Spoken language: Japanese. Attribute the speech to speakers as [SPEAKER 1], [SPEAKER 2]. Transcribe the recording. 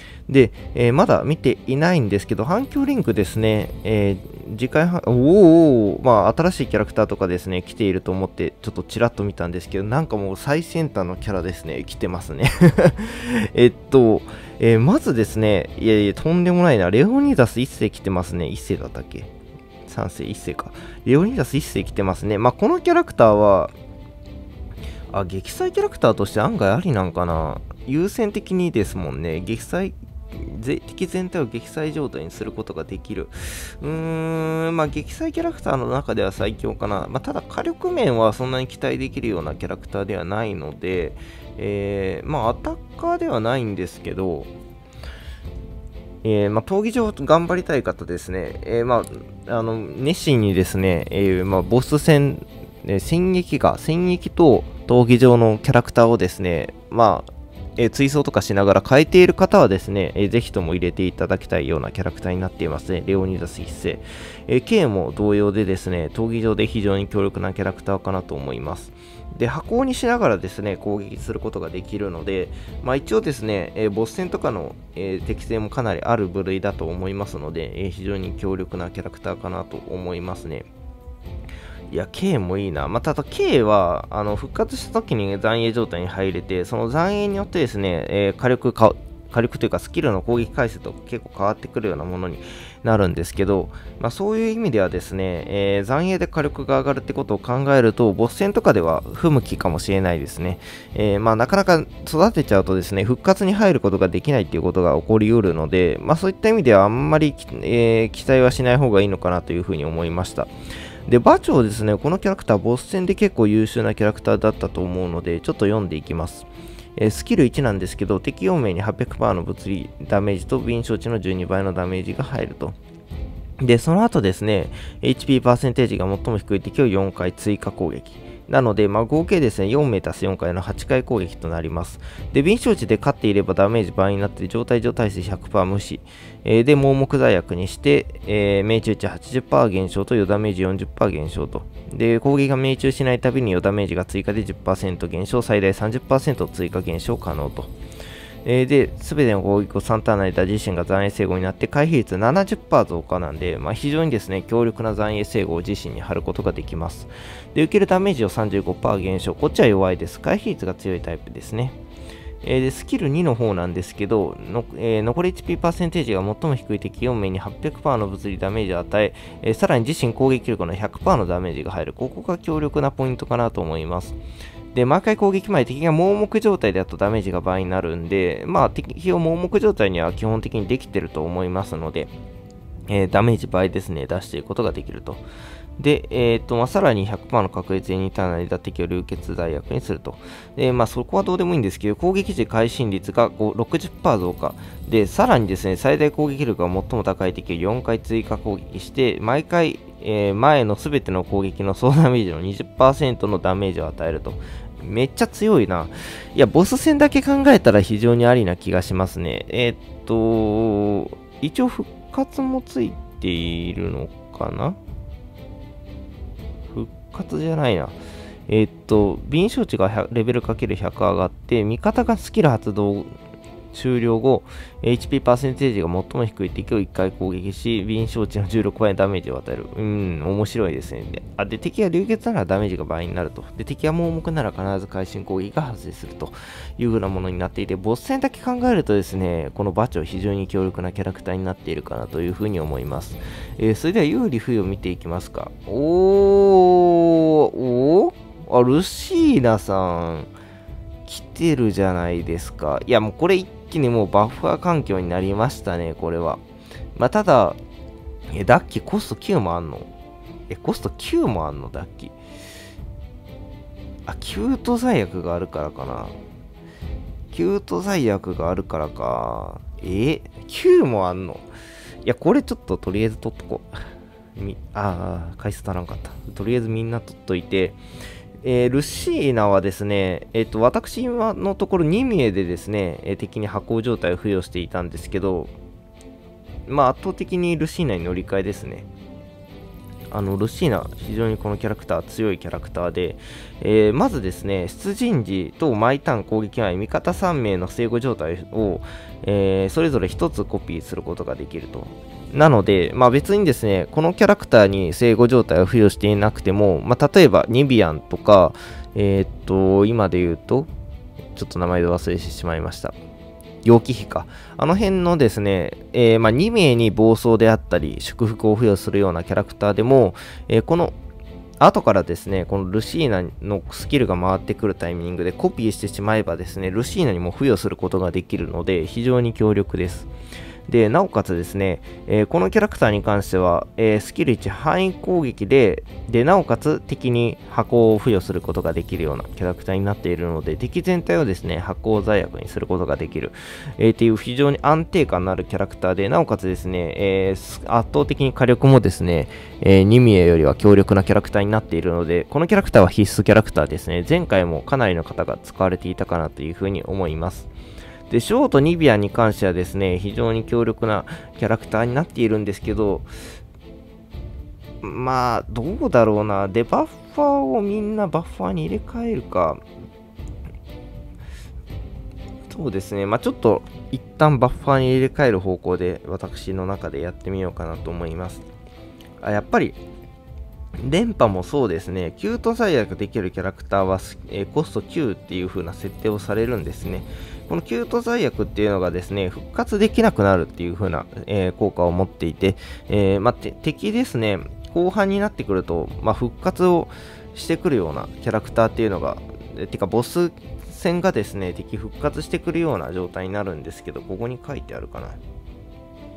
[SPEAKER 1] で、えまだ見ていないんですけど、反響リンクですね、えー次回反、おおまあ、新しいキャラクターとかですね、来ていると思って、ちょっとちらっと見たんですけど、なんかもう最先端のキャラですね、来てますね。えっと、えーまずですね、いやいや、とんでもないな、レオニダス1世来てますね、1世だったっけ ?3 世、1世か。レオニダス1世来てますね。まあ、このキャラクターは、あ、撃砕キャラクターとして案外ありなんかな。優先的にですもんね。撃砕、敵全体を撃砕状態にすることができる。うーん、まあ、撃砕キャラクターの中では最強かな。まあ、ただ火力面はそんなに期待できるようなキャラクターではないので、えーまあ、アタッカーではないんですけど、えーまあ、闘技場頑張りたい方ですね、えーまあ、あの熱心にですね、えーまあ、ボス戦、え戦役が、戦役と闘技場のキャラクターをですね、まあ、え追走とかしながら変えている方はですね、えーぜひとも入れていただきたいようなキャラクターになっていますね。レオニダス一世。えー K も同様でですね、闘技場で非常に強力なキャラクターかなと思います。で、箱にしながらですね、攻撃することができるので、まあ一応ですね、えーボス戦とかの、えー適性もかなりある部類だと思いますので、え非常に強力なキャラクターかなと思いますね。いや、K もいいな。まあ、ただ K は、あの、復活した時に残影状態に入れて、その残影によってですね、えー火力か、火力というかスキルの攻撃回数と結構変わってくるようなものになるんですけど、まあ、そういう意味ではですね、えー残影で火力が上がるってことを考えると、ボス戦とかでは不向きかもしれないですね。えーまあ、なかなか育てちゃうとですね、復活に入ることができないっていうことが起こりうるので、まあ、そういった意味ではあんまり、えー期待はしない方がいいのかなというふうに思いました。で、馬長ですね、このキャラクター、ボス戦で結構優秀なキャラクターだったと思うので、ちょっと読んでいきます。えスキル1なんですけど、敵4名に800%の物理ダメージと敏承知の12倍のダメージが入ると。で、その後ですね、HP パーセンテージが最も低い敵を4回追加攻撃。なので、まあ、合計ですね、4名足す4回の8回攻撃となります。で、臨床値で勝っていればダメージ倍になって、状態上耐性100%無視。えーで、盲目罪悪にして、えー命中値80%減少と余ダメージ40%減少と。で、攻撃が命中しないたびに余ダメージが追加で10%減少、最大30%追加減少可能と。えーで、すべての攻撃を3ターンの間自身が残影整合になって回避率70%増加なんで、まあ、非常にですね、強力な残影整合を自身に貼ることができます。で、受けるダメージを35%減少。こっちは弱いです。回避率が強いタイプですね。えーで、スキル2の方なんですけど、のえー残り HP パーセンテージが最も低い敵4名に800%の物理ダメージを与ええーさらに自身攻撃力の100%のダメージが入る。ここが強力なポイントかなと思います。で、毎回攻撃前、敵が盲目状態だとダメージが倍になるんで、まあ、敵を盲目状態には基本的にできてると思いますので、えーダメージ倍ですね、出していくことができると。で、えーとまあ、さらに100%の確率で2ターンの間敵を流血罪悪にすると。で、まあ、そこはどうでもいいんですけど、攻撃時会心率が60%増加。で、さらにですね、最大攻撃力が最も高い敵を4回追加攻撃して、毎回、えー前のすべての攻撃の総ダメージの20%のダメージを与えると。めっちゃ強いな。いや、ボス戦だけ考えたら非常にありな気がしますね。えーっと、一応復活もついているのかな？復活じゃないな。えーっと、敏捷値がレベルかける100上がって、味方がスキル発動終了後、HP パーセンテージが最も低い敵を1回攻撃し、敏承値の16倍のダメージを与える。うん、面白いですね。で、あで敵が流血ならダメージが倍になると。で、敵が盲目なら必ず会心攻撃が発生するという風なものになっていて、ボス戦だけ考えるとですね、このバチョ非常に強力なキャラクターになっているかなという風に思います。えーそれでは有利不利を見ていきますか。おー、おーあ、ルシーナさん。来てるじゃないですか。いや、もうこれ一気にもうバッファー環境になりましたね、これは。まあ、ただ、え、ダッキコスト9もあんの？え、コスト9もあんの？ダッキ。あ、キュート罪悪があるからかな。キュート罪悪があるからか。え ?9 もあんの？いや、これちょっととりあえず取っとこう。みああ、回数足らんかった。とりあえずみんな取っといて、えー、ルシーナはですね、えっ、ー、と、私のところ2名でですね、えー、敵に発行状態を付与していたんですけど、まあ圧倒的にルシーナに乗り換えですね。あのルシーナ、非常にこのキャラクター強いキャラクターで、えー、まずですね、出陣時と毎ターン攻撃前、味方3名の生後状態を、えー、それぞれ1つコピーすることができると。なので、まあ、別にですね、このキャラクターに生後状態を付与していなくても、まあ、例えばニビアンとか、えー、っと、今で言うと、ちょっと名前で忘れてしまいました。陽気比か。あの辺のですね、えー、まあ、2名に暴走であったり、祝福を付与するようなキャラクターでも、えー、この後からですね、このルシーナのスキルが回ってくるタイミングでコピーしてしまえばですね、ルシーナにも付与することができるので、非常に強力です。で、なおかつですね、えー、このキャラクターに関しては、えー、スキル1範囲攻撃で、で、なおかつ敵に箱を付与することができるようなキャラクターになっているので、敵全体をですね、箱を罪悪にすることができる、えー、っていう非常に安定感のあるキャラクターで、なおかつですね、え圧倒的に火力もですね、えニミエよりは強力なキャラクターになっているので、このキャラクターは必須キャラクターですね。前回もかなりの方が使われていたかなというふうに思います。で、ショートニビアに関してはですね、非常に強力なキャラクターになっているんですけど、まあ、どうだろうな。で、バッファーをみんなバッファーに入れ替えるか。そうですね。まあ、ちょっと一旦バッファーに入れ替える方向で私の中でやってみようかなと思います。あやっぱり連覇もそうですね、キュート最悪できるキャラクターは、えー、コスト9っていう風な設定をされるんですね。このキュート罪悪っていうのがですね、復活できなくなるっていう風な、えー、効果を持っていて、えー、まあ、敵ですね、後半になってくると、まあ、復活をしてくるようなキャラクターっていうのが、てかボス戦がですね、敵復活してくるような状態になるんですけど、ここに書いてあるかな。